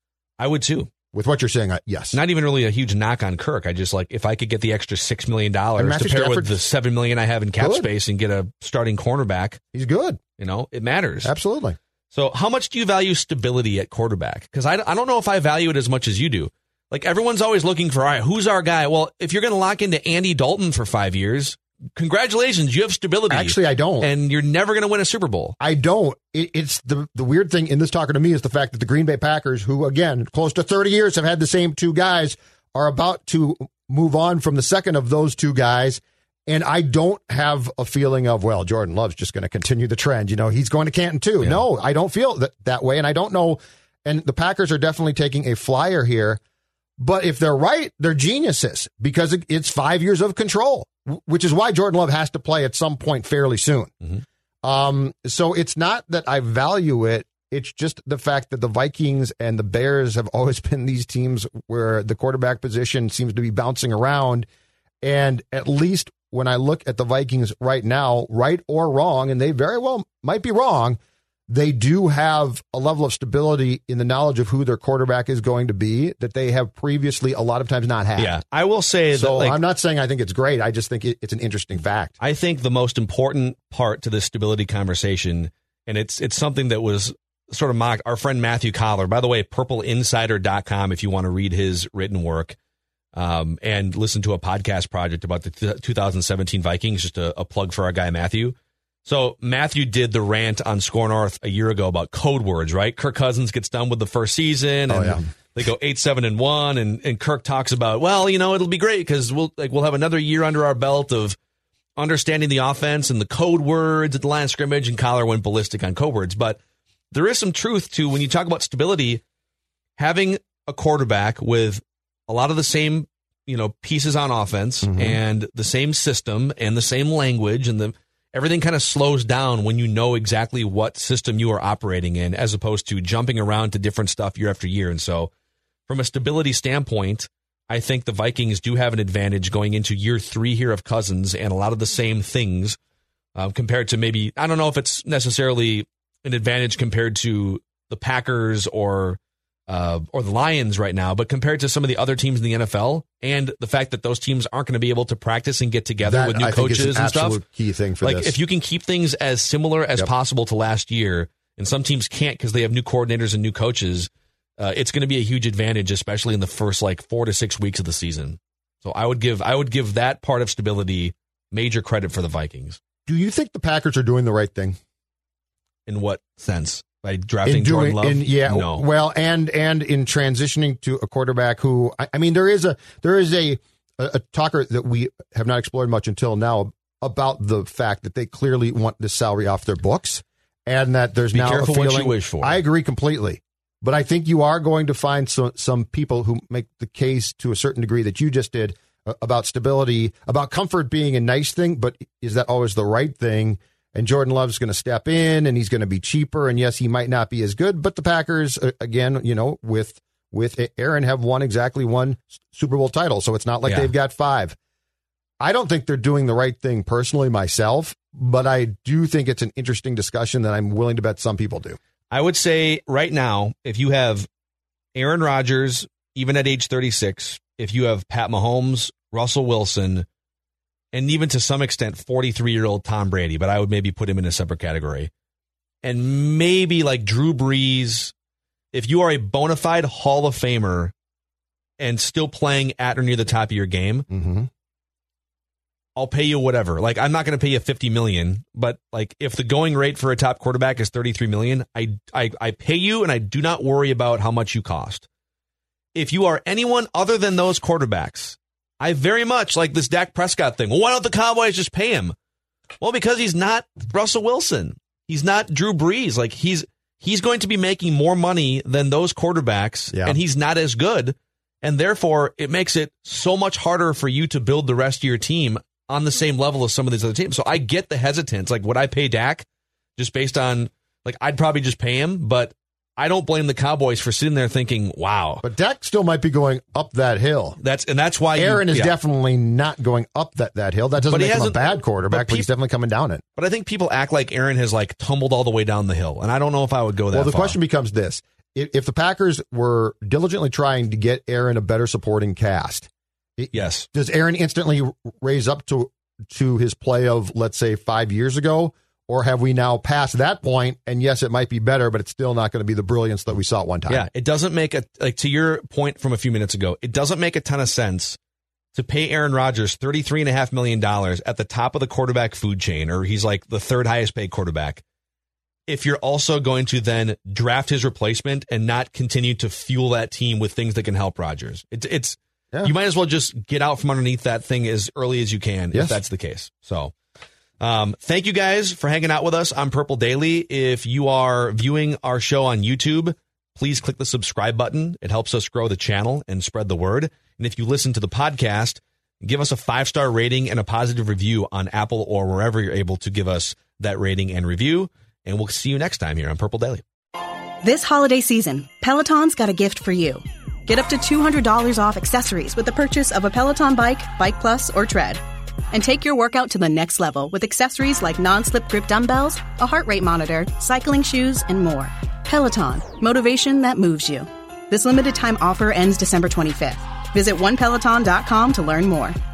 I would too. With what you're saying, yes. Not even really a huge knock on Kirk. I just like if I could get the extra six million dollars to pair with the seven million I have in cap good. space and get a starting cornerback. He's good. You know, it matters. Absolutely. So, how much do you value stability at quarterback? Because I, I don't know if I value it as much as you do. Like everyone's always looking for, all right, who's our guy? Well, if you're going to lock into Andy Dalton for five years, congratulations, you have stability. Actually, I don't, and you're never going to win a Super Bowl. I don't. It, it's the the weird thing in this talking to me is the fact that the Green Bay Packers, who again close to 30 years have had the same two guys, are about to move on from the second of those two guys. And I don't have a feeling of, well, Jordan Love's just going to continue the trend. You know, he's going to Canton too. Yeah. No, I don't feel that, that way. And I don't know. And the Packers are definitely taking a flyer here but if they're right, they're geniuses because it's five years of control, which is why Jordan Love has to play at some point fairly soon. Mm-hmm. Um, so it's not that I value it. It's just the fact that the Vikings and the Bears have always been these teams where the quarterback position seems to be bouncing around. And at least when I look at the Vikings right now, right or wrong, and they very well might be wrong, they do have a level of stability in the knowledge of who their quarterback is going to be that they have previously a lot of times not had. Yeah, I will say so. That, like, I'm not saying I think it's great. I just think it, it's an interesting fact. I think the most important part to this stability conversation, and it's it's something that was sort of mocked. Our friend Matthew Coller, by the way, PurpleInsider.com, if you want to read his written work. Um, and listen to a podcast project about the 2017 Vikings, just a, a plug for our guy Matthew So Matthew did the rant on SKOR North a year ago about code words, right? Kirk Cousins gets done with the first season, oh, and Oh, yeah. they go eight, seven, and one, and and Kirk talks about, well, you know, it'll be great because we'll like we'll have another year under our belt of understanding the offense and the code words at the line of scrimmage, and Coller went ballistic on code words, but there is some truth to when you talk about stability, having a quarterback with a lot of the same you know pieces on offense mm-hmm. and the same system and the same language and the everything kind of slows down when you know exactly what system you are operating in as opposed to jumping around to different stuff year after year. And so from a stability standpoint i think the vikings do have an advantage going into year three here of cousins and a lot of the same things um, compared to maybe i don't know if it's necessarily an advantage compared to the packers or uh, or the Lions right now, but compared to some of the other teams in the NFL, and the fact that those teams aren't going to be able to practice and get together That, with new I coaches an and stuff. key thing for like this. if you can keep things as similar as Yep. possible to last year, and some teams can't because they have new coordinators and new coaches, uh, it's going to be a huge advantage, especially in the first like four to six weeks of the season. So I would give I would give that part of stability major credit for the Vikings. Do you think the Packers are doing the right thing? In what sense? By drafting in doing, Jordan Love? in, yeah, no. well, and and in transitioning to a quarterback who, I, I mean, there is a there is a, a a talker that we have not explored much until now about the fact that they clearly want the salary off their books, and that there's Be now careful a what you wish for. I agree completely, but I think you are going to find some some people who make the case to a certain degree that you just did uh, about stability, about comfort being a nice thing, but is that always the right thing? And Jordan Love's going to step in, and he's going to be cheaper. And yes, he might not be as good, but the Packers, uh, again, you know, with with Aaron, have won exactly one Super Bowl title, so it's not like Yeah. they've got five. I don't think they're doing the right thing personally myself, but I do think it's an interesting discussion that I'm willing to bet some people do. I would say right now, if you have Aaron Rodgers, even at age 36, if you have Pat Mahomes, Russell Wilson, and even to some extent 43 year old Tom Brady, but I would maybe put him in a separate category, and maybe like Drew Brees, if you are a bona fide Hall of Famer and still playing at or near the top of your game, Mm-hmm. I'll pay you whatever. Like I'm not going to pay you 50 million, but like if the going rate for a top quarterback is 33 million, I, I I pay you and I do not worry about how much you cost. If you are anyone other than those quarterbacks, I very much like this Dak Prescott thing. Well, why don't the Cowboys just pay him? Well, because he's not Russell Wilson. He's not Drew Brees. Like he's he's going to be making more money than those quarterbacks Yeah. and he's not as good. And therefore, it makes it so much harder for you to build the rest of your team on the same level as some of these other teams. So I get the hesitance. Like, would I pay Dak just based on, like, I'd probably just pay him, but I don't blame the Cowboys for sitting there thinking, wow. But Dak still might be going up that hill. That's, and that's why you- Aaron is yeah. definitely not going up that, that hill. That doesn't But he make him a bad quarterback, but but, he's definitely coming down it. But I think people act like Aaron has like tumbled all the way down the hill, and I don't know if I would go that. Well, the far. question becomes this: if, if the Packers were diligently trying to get Aaron a better supporting cast, yes, does Aaron instantly raise up to to his play of let's say five years ago, or have we now passed that point? And yes, it might be better, but it's still not going to be the brilliance that we saw at one time. Yeah, it doesn't make a like to your point from a few minutes ago. It doesn't make a ton of sense to pay Aaron Rodgers thirty three and a half million dollars at the top of the quarterback food chain, or he's like the third highest paid quarterback. If you're also going to then draft his replacement and not continue to fuel that team with things that can help Rodgers, it's it's Yeah. you might as well just get out from underneath that thing as early as you can Yes. if that's the case. So. Um, thank you guys for hanging out with us on Purple Daily. If you are viewing our show on YouTube, please click the subscribe button. It helps us grow the channel and spread the word. And if you listen to the podcast, give us a five star rating and a positive review on Apple or wherever you're able to give us that rating and review. And we'll see you next time here on Purple Daily. This holiday season, Peloton's got a gift for you. Get up to $200 off accessories with the purchase of a Peloton bike, Bike Plus, or Tread. And take your workout to the next level with accessories like non slip grip dumbbells, a heart rate monitor, cycling shoes, and more. Peloton, motivation that moves you. This limited time offer ends December 25th. Visit onepeloton.com to learn more.